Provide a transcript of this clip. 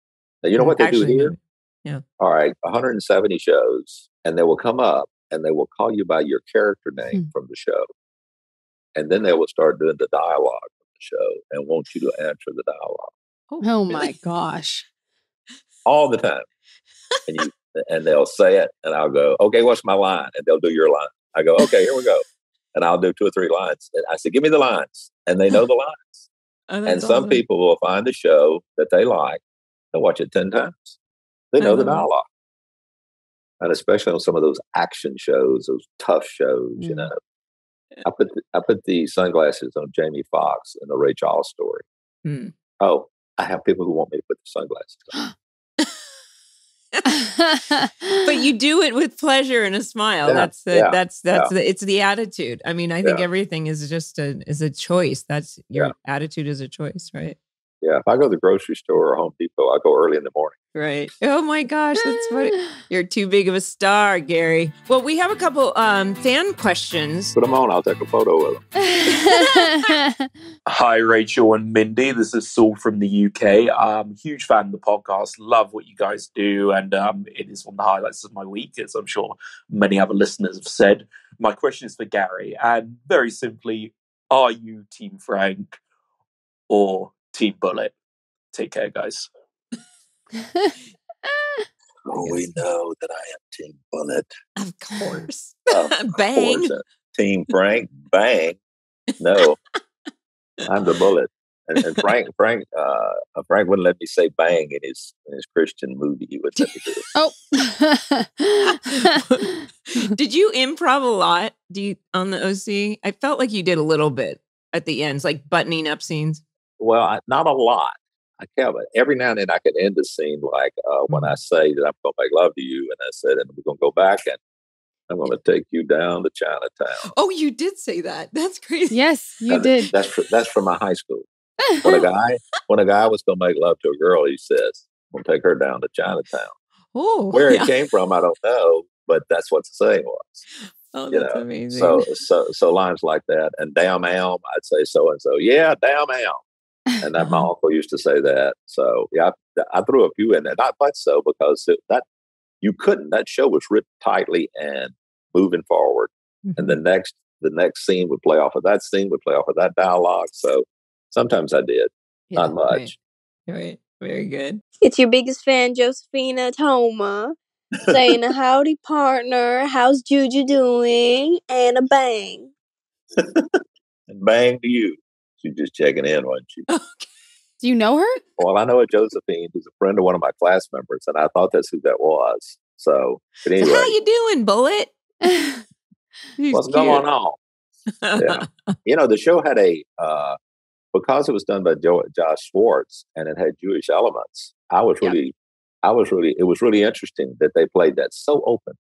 Now, you know what they actually, do here? Yeah. All right, 170 shows, and they will come up and they will call you by your character name Hmm. from the show. And then they will start doing the dialogue from the show and want you to answer the dialogue Oh my gosh. all the time. And you and they'll say it, and I'll go, okay, what's my line? And they'll do your line. I go, okay, here we go. And I'll do two or three lines. And I said, give me the lines. And they know the lines. Oh, and some awesome. people will find the show that they like and watch it 10 times. They know the it. dialogue. And especially on some of those action shows, those tough shows, you Mm. know. I put the, I put the sunglasses on Jamie Foxx in the Ray Charles story. Hmm. Oh, I have people who want me to put the sunglasses on. but you do it with pleasure and a smile. Yeah, that's the yeah, that's that's the it's the attitude. I mean, I think Yeah. everything is just a is a choice. That's your attitude is a choice, right? Yeah, if I go to the grocery store or Home Depot, I go early in the morning. Right. Oh my gosh, that's funny. You're too big of a star, Gary. Well, we have a couple um fan questions. Put them on, I'll take a photo of them. Hi, Rachel and Mindy. This is Saul from the UK. I'm a huge fan of the podcast. Love what you guys do, and um, it is one of the highlights of my week, as I'm sure many other listeners have said. My question is for Gary, and very simply, are you Team Frank or Team Bullitt? Take care, guys. Oh, we know that I am Team Bullitt. Of course. Of Bang. course, uh, Team Frank, bang. No, I'm the bullet. And, and Frank, Frank, uh, uh, Frank wouldn't let me say bang in his in his Christian movie. He would let me do it. oh. did you improv a lot? Do you on the OC? I felt like you did a little bit at the ends, like buttoning up scenes. Well, I, not a lot. I can't. But every now and then, I can end a scene like uh, when I say that I'm going to make love to you, and I said, and we're going to go back, and I'm going to take you down to Chinatown. Oh, you did say that. That's crazy. yes, you Now, did. That's fr- that's from my high school. When a guy when a guy was going to make love to a girl, he says, "We'll take her down to Chinatown." Oh, Where yeah. it came from, I don't know, but that's what the saying was. Oh, you that's know, amazing. So so so lines like that, and damn Elm, I'd say so and so. Yeah, damn Elm, and that my Uh-huh. uncle used to say that. So yeah, I, I threw a few in there, not much so because it, that you couldn't. That show was written tightly and moving forward, Mhm. and the next the next scene would play off of that scene would play off of that dialogue. So sometimes I did, Yeah, not right, much. Right. Very good. It's your biggest fan, Josephina Toma, saying a howdy partner, how's Juju doing, and a bang. And bang to you. She's just checking in, wasn't she? Do you know her? Well, I know a Josephine who's a friend of one of my class members, and I thought that's who that was. So, but So how you doing, Bullitt? What's cute. going on? Yeah. you know, the show had a uh, because it was done by jo- Josh Schwartz and it had Jewish elements. I was really, I was really, it was really interesting that they played that so open.